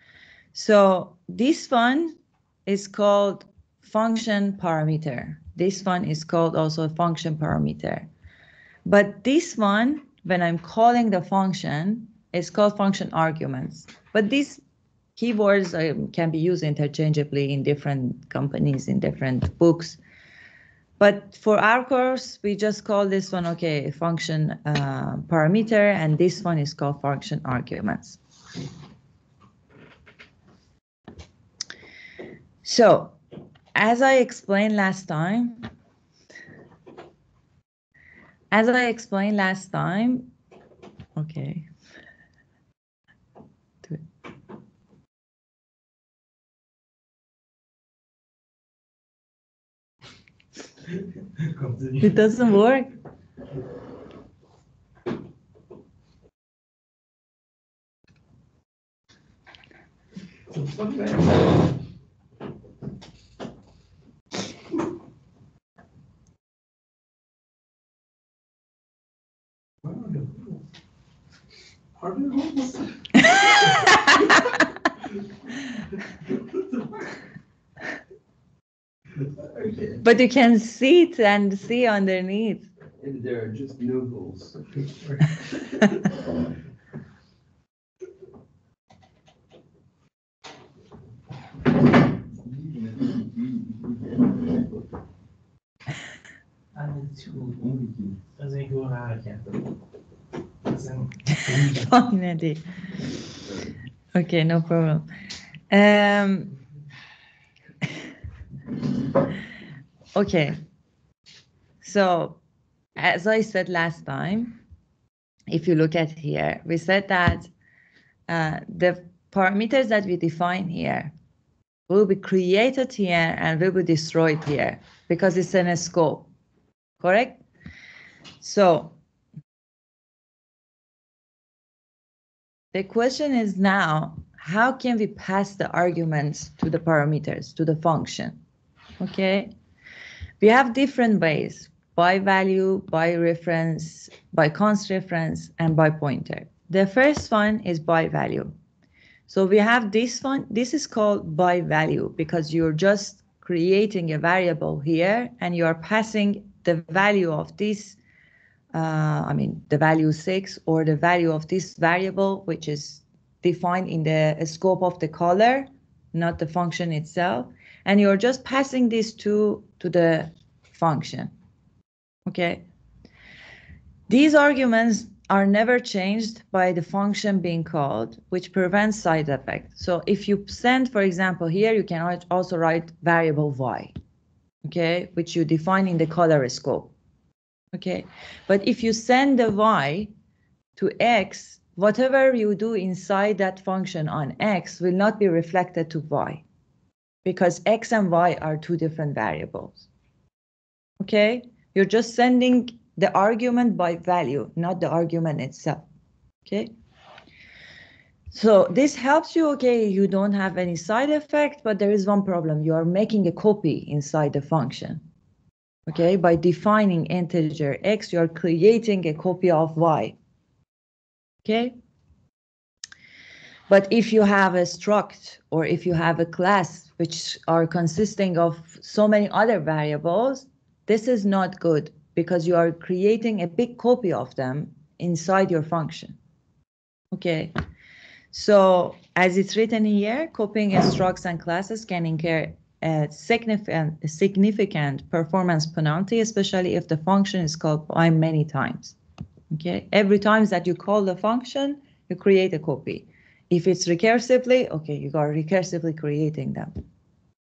So this one is called function parameter. This one is called also function parameter. But this one, when I'm calling the function, is called function arguments. But these keywords um, can be used interchangeably in different companies, in different books. But for our course, we just call this one, okay, function uh, parameter, and this one is called function arguments. So, as I explained last time, as I explained last time, okay. Do it. It doesn't work. Okay. But you can see it and see underneath. And there are just noodles. Doesn't equal hareket. Doesn't. Finally. Okay, no problem. Um, okay. So, as I said last time, if you look at here, we said that uh, the parameters that we define here will be created here and will be destroyed here because it's in a scope, correct? So the question is now, how can we pass the arguments to the parameters, to the function? Okay, we have different ways, by value, by reference, by const reference, and by pointer. The first one is by value. So we have this one, this is called by value because you're just creating a variable here and you are passing the value of this, uh, I mean, the value six or the value of this variable, which is defined in the scope of the caller, not the function itself. And you're just passing this to, to the function. Okay. These arguments are never changed by the function being called, which prevents side effect. So if you send, for example, here, you can also write variable y, okay, which you define in the caller scope, okay. But if you send the y to x, whatever you do inside that function on x will not be reflected to y because x and y are two different variables, okay. You're just sending the argument by value, not the argument itself. Okay. So this helps you, okay, you don't have any side effect, but there is one problem. You are making a copy inside the function. Okay, by defining integer x, you are creating a copy of y. Okay. But if you have a struct or if you have a class which are consisting of so many other variables, this is not good because you are creating a big copy of them inside your function. Okay, so as it's written here, copying structs and classes can incur a significant, significant performance penalty, especially if the function is called by many times. Okay, every time that you call the function, you create a copy. If it's recursively, okay, you are recursively creating them.